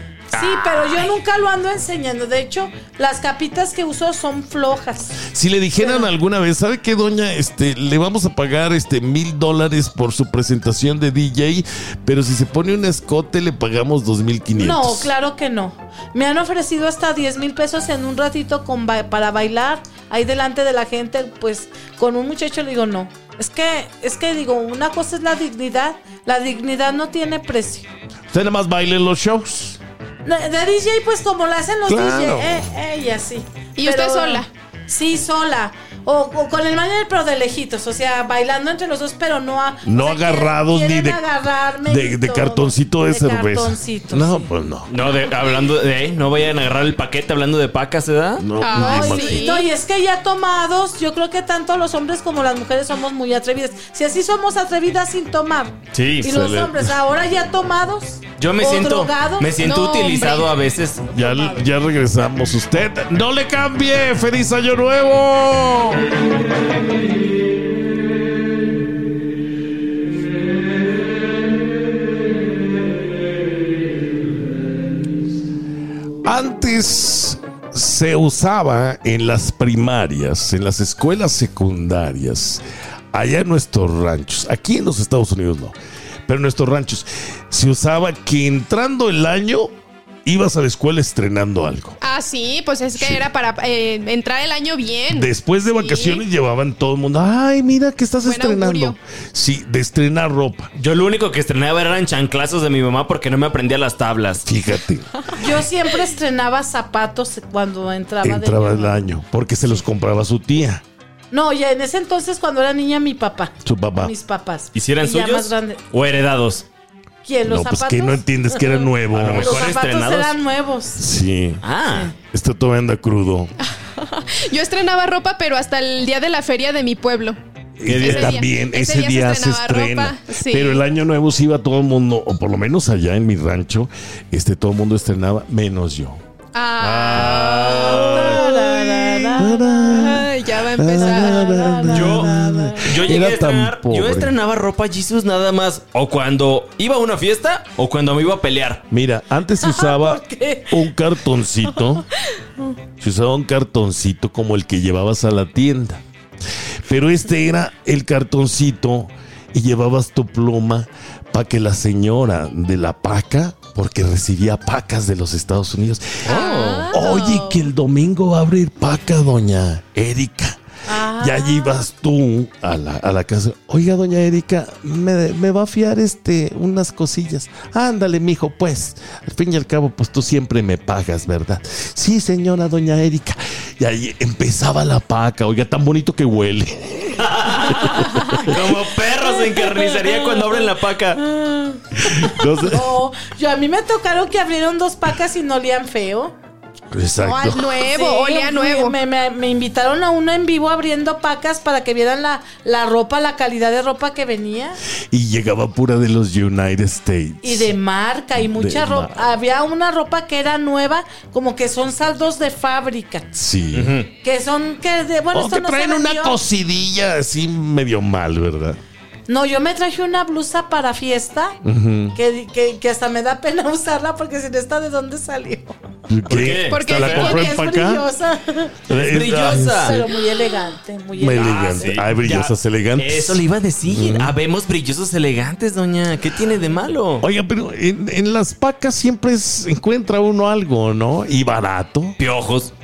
Sí, pero yo nunca lo ando enseñando. De hecho, las capitas que uso son flojas. Si le dijeran alguna vez, ¿sabe qué, doña? Este, le vamos a pagar este mil dólares por su presentación de DJ, pero si se pone un escote le pagamos dos mil quinientos. No, claro que no. Me han ofrecido hasta 10 mil pesos en un ratito con ba- para bailar ahí delante de la gente. Pues con un muchacho le digo, no. Es que, es que digo, una cosa es la dignidad. La dignidad no tiene precio. Usted nada más baila en los shows. De de DJ, pues como la hacen los Claro. DJ, eh, eh, y así. ¿Y usted sola? Sí, sola. O, o con el manager, pero de lejitos. O sea, bailando entre los dos, pero no a- No o sea, quieren- agarrados ni quieren de, agarrarme de, y de todo. cartoncito de, De cerveza. cartoncito, no, sí. pues no. No, de- hablando de. ¿eh? No vayan a agarrar el paquete hablando de pacas, ¿eh? ¿verdad? No, Ay, ni Ay, imagino. Pues sí, no, y es que ya tomados, yo creo que tanto los hombres como las mujeres somos muy atrevidas. Si así somos atrevidas sin tomar. Sí, Y se los le- hombres ahora ya tomados. Yo me o siento. drogados. Me siento No, utilizado hombre. a veces. Ya, ya regresamos. Usted, no le cambie. ¡Feliz Año Nuevo! Antes se usaba en las primarias, en las escuelas secundarias, allá en nuestros ranchos, aquí en los Estados Unidos no, pero en nuestros ranchos se usaba que entrando el año ibas a la escuela estrenando algo. Ah, sí, pues es que Sí. era para eh, entrar el año bien. Después de vacaciones llevaban todo el mundo, ay, mira que estás Buen estrenando. augurio. Sí, de estrenar ropa. Yo lo único que estrenaba eran chanclazos de mi mamá porque no me aprendía las tablas. Fíjate, Yo siempre estrenaba zapatos cuando entraba, de entraba el niña. año porque se los compraba su tía, No, ya en ese entonces cuando era niña mi papá. su papá. Mis papás. ¿Y si eran Y ya suyos? más grande. ¿O heredados? ¿Quién? ¿Los No, pues zapatos? que no entiendes que era nuevo. A lo Los mejor zapatos estrenados. eran nuevos. Sí, Ah. está todavía anda crudo. Yo estrenaba ropa, pero hasta el día de la feria de mi pueblo. Ese día? también, ese, día, se, estrenaba estrena. ropa, sí. Pero el año nuevo sí iba todo el mundo, o por lo menos allá en mi rancho, este todo el mundo estrenaba, menos yo. Ah, ay, ya va a empezar. Yo, yo llegué Era a estrenar, tan pobre. yo estrenaba ropa Jesus nada más o cuando iba a una fiesta o cuando me iba a pelear. Mira, antes se usaba Ah, ¿Por qué? un cartoncito. Se usaba un cartoncito como el que llevabas a la tienda. Pero este era el cartoncito y llevabas tu pluma para que la señora de la paca, porque recibía pacas de los Estados Unidos. Ah. Oye, que el domingo va a abrir paca, doña Erika. Y allí Ah. vas tú a la, a la casa. Oiga, doña Erika, me, me va a fiar este unas cosillas. Ándale, mijo, pues. Al fin y al cabo, pues tú siempre me pagas, ¿verdad? Sí, señora, doña Erika. Y ahí empezaba la paca. Oiga, tan bonito que huele. Como perros en carnicería cuando abren la paca. Entonces, Ah. No, yo a mí me tocaron que abrieron dos pacas y no olían feo. No, al exacto. nuevo, Sí, olía nuevo. Me, me- me invitaron a uno en vivo abriendo pacas para que vieran la, la ropa, la calidad de ropa que venía. Y llegaba pura de los United States. Y de marca y mucha De ropa. marca. Había una ropa que era nueva, como que son saldos de fábrica. Sí. Que son que de, bueno, O esto que no se Oh, traen una vendió. cocidilla así medio mal, ¿verdad? No, yo me traje una blusa para fiesta Mm. que, que- que hasta me da pena usarla porque sin esta de dónde salió. qué? Porque ¿La es compró que en Es Pacá? brillosa, Eh, ay, brillosa. pero sí. muy elegante, muy Muy elegante. elegante. Hay brillosas Ya, elegantes. Eso le iba a decir. Habemos brillosos elegantes, doña. ¿Qué tiene de malo? Oiga, pero en, en las pacas siempre es- encuentra uno algo, ¿no? Y barato. Ah, Piojos.